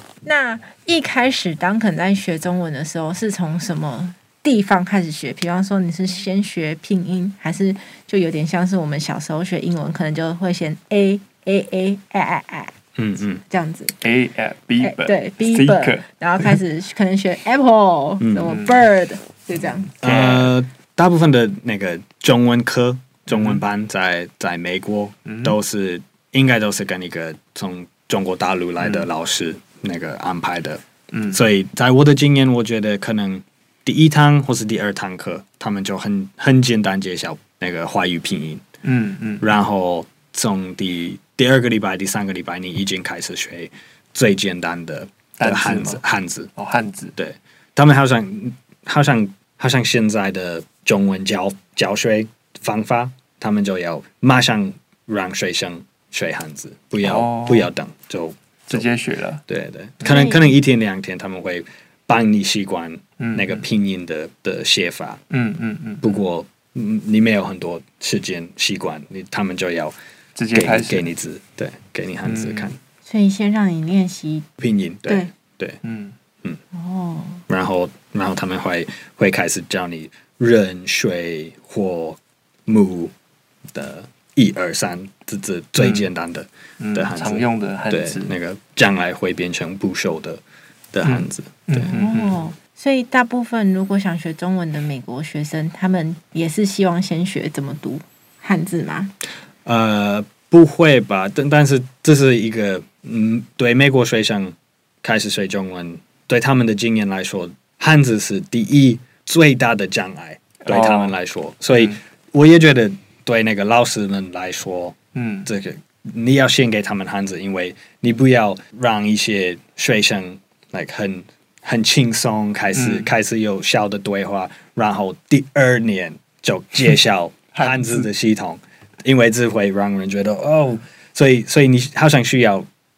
那一开始当肯在学中文的时候，是从什么地方开始学？比方说，你是先学拼音，还是就有点像是我们小时候学英文，可能就会先 a a a a a a 嗯嗯，这样子。 A F B 哎本对 C ，B 本本，然后开始可能学 apple，嗯什么 bird，就这样。呃，大部分的那个中文科、中文班在在美国嗯都是应该都是跟一个从中国大陆来的嗯老师那个安排的，嗯所以在我的经验，我觉得可能第一堂或是第二堂课，他们就很很简单介绍那个华语拼音，嗯嗯然后从第第二个礼拜、第三个礼拜，你已经开始学最简单的单的字汉吗字汉字，哦汉字对他们好像好像好像现在的中文教教学方法，他们就要马上让学生学汉字，不要、哦嗯不要等，就直接学了，对对，可能可能一天两天他们会帮你习惯嗯那个拼音的、的写法，嗯嗯嗯，不过。嗯你没有很多时间习惯，你他们就要直接给开你始嗯给你字，对，给你汉字看、所以先让你练习拼音，对对对，嗯哦，然后然后他们会会开始教你人、水、火、木的一二三，这这最简单的、嗯的汉字常用的汉对字，那个将来会变成不朽的的汉字。嗯对，哦，所以大部分如果想学中文的美国学生，他们也是希望先学怎么读汉字吗？呃，不会吧？但但是这是一个，嗯，对美国学生开始学中文，对他们的经验来说，汉字是第一最大的障碍，对他们来说。所以嗯我也觉得，对那个老师们来说，嗯，这个你要先给他们汉字，因为你不要让一些学生 like 很很轻松开始、嗯开始有效的对话，然后第二年就揭晓汉字的系统，因为这会让人觉得哦，所以所以你好像需要